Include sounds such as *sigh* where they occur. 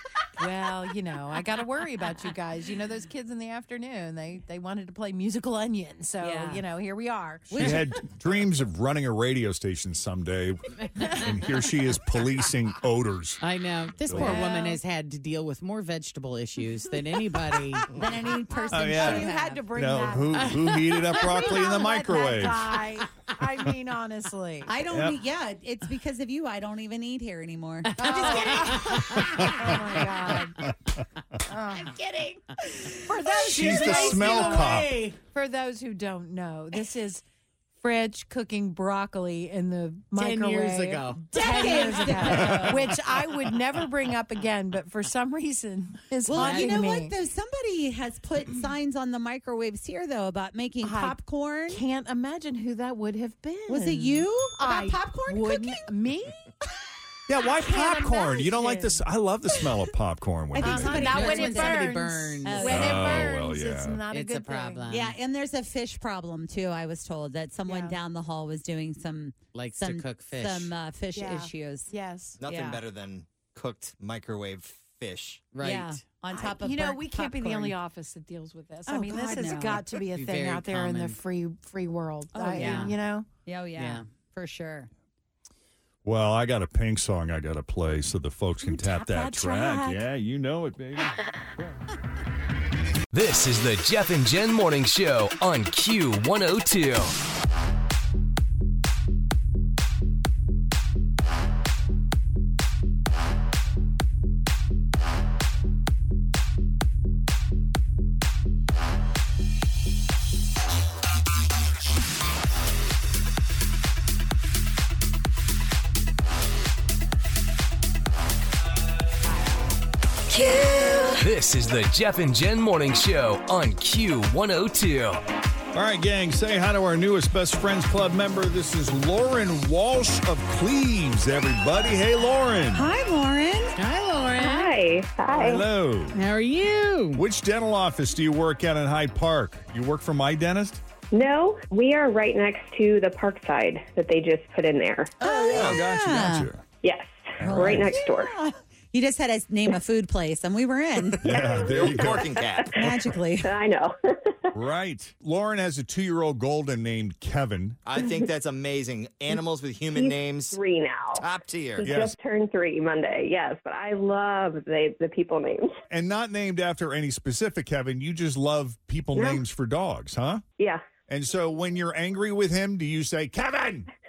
well, you know, I got to worry about you guys. You know, those kids in the afternoon, they they wanted to play musical onion. So, Yeah. you know, here we are. She *laughs* had *laughs* dreams of running a radio station someday, and here she is policing odors. I know. This poor woman has had to deal with more vegetable issues *laughs* than anybody. Uh, than any person. Oh, yeah. You had to bring No, that. who- who *laughs* heated up broccoli in the microwave? I, I mean, honestly, *laughs* I don't. Yep. eat- Yeah, it's because of you. I don't even eat here *laughs* anymore. *laughs* Oh I'm kidding. *laughs* For those She's who the don't smell know- cop. For those who don't know, this is French cooking broccoli in the Ten microwave. years ago. Ten years ago. ago, which I would never bring up again, but for some reason is Well, you haunting know me. what though? Somebody has put signs on the microwaves here though about making popcorn. Can't imagine who that would have been. Was it you about I popcorn wouldn't- cooking? Me? Yeah, why popcorn? You don't like this? I love the smell of popcorn when I think they somebody Uh-huh. Not when knows it somebody burns. burns. When it Oh, burns, well, it's yeah. not a It's good a problem. Yeah, and there's a fish problem too. I was told that someone Yeah. down the hall was doing some Likes to some cook fish. some uh, fish Yeah. issues. Thing. Yes. Nothing Yeah. better than cooked microwave fish. Right. Yeah, on I- top of you know burnt we can't be the popcorn. only office that deals with this. I Oh, mean, this God, has no. got to be a Be thing very out there in the common. free free world. Oh, I- yeah. you know. Oh yeah, Yeah. for sure. Well, I got a pink song I got to play so the folks can tap, that that, track. track. Yeah, you know it, baby. This is the Jeff and Jen Morning Show on Q102. This is the Jeff and Jen Morning Show on Q102. All right, gang, say hi to our newest Best Friends Club member. This is Lauren Walsh of Cleves, everybody. Hey, Lauren. Hi, Lauren. Hi, Lauren. Hi. Hi. Hello. How are you? Which dental office do you work at in Hyde Park? You work for my dentist? No, we are right next to the park side that they just put in there. Oh, gotcha, gotcha. Yes, right next door. *laughs* You just had us name a food place, and we were *laughs* in Yeah, there you go. Corking cat. magically. I know. right. Lauren has a two year old golden named Kevin. I think that's amazing. Animals *laughs* with human names, three now. top tier. He Yes. just turned three Monday. Yes, but I love the the people names. And not named after any specific Kevin. You just love people Yeah. names for dogs, huh? Yeah. And so when you're angry with him, do you say, Kevin?